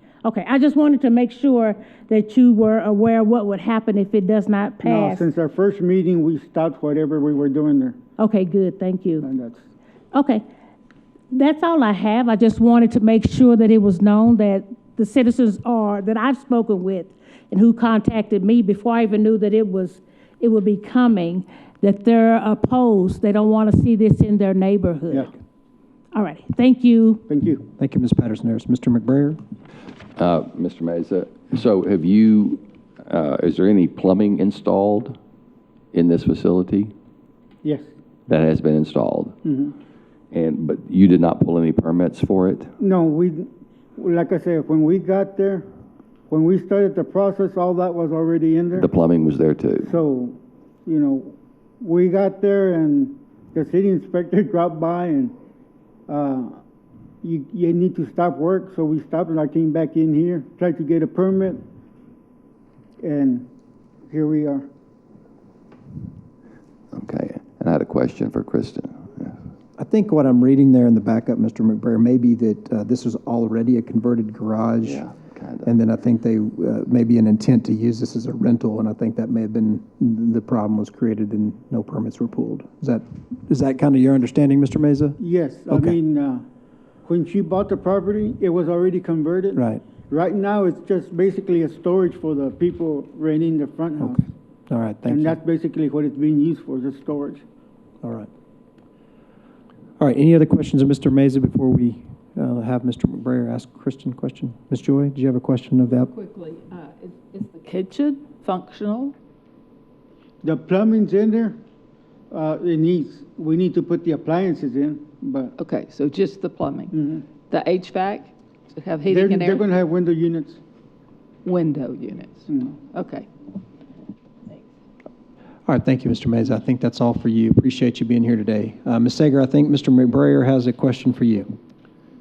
Okay, I just wanted to make sure that you were aware of what would happen if it does not No, pass. since our first meeting, we stopped whatever we were doing there. Okay, good, thank you. And that's, Okay. That's all I have. I just wanted to make sure that it was known that the citizens are, that I've spoken with and who contacted me before I even knew that it was, it would be coming, that they're opposed. They don't want to see this in their neighborhood. yeah. All right. Thank you. Thank you. Thank you, Ms. Patterson Harris. Mr. McBrayer? Uh, Mr. Mesa, so have you, uh, is there any plumbing installed in this facility? Yes. That has been installed? And, but you did not pull any permits for it? No, we, like I said, when we got there, when we started the process, all that was already in there. The plumbing was there too? So, you know, we got there and the city inspector dropped by and, uh, you, you need to stop work, so we stopped and I came back in here, tried to get a permit, and here we are. Okay, and I had a question for Kristen. I think what I'm reading there in the backup, Mr. McBrayer, may be that uh, this was already a converted garage. Yeah, kinda. And then I think they, uh, maybe an intent to use this as a rental, and I think that may have been, the problem was created and no permits were pulled. Is that, is that kind of your understanding, Mr. Mesa? Yes, I Okay. mean, uh, when she bought the property, it was already converted. Right. Right now, it's just basically a storage for the people renting the front house. All right, thank And you. that's basically what it's being used for, just storage. All right. All right, any other questions of Mr. Mesa before we uh, have Mr. McBrayer ask Kristen a question? Ms. Joy, do you have a question of that? Quickly, uh, is- is the kitchen functional? The plumbing's in there, uh, it needs, we need to put the appliances in, but Okay, so just the Mhm. plumbing? The HVAC, to have they're, heating and they're air? gonna have window units. Window units? Mhm. Okay. All right, thank you, Mr. Mays. I think that's all for you. Appreciate you being here today. Uh, Ms. Sager, I think Mr. McBrayer has a question for you.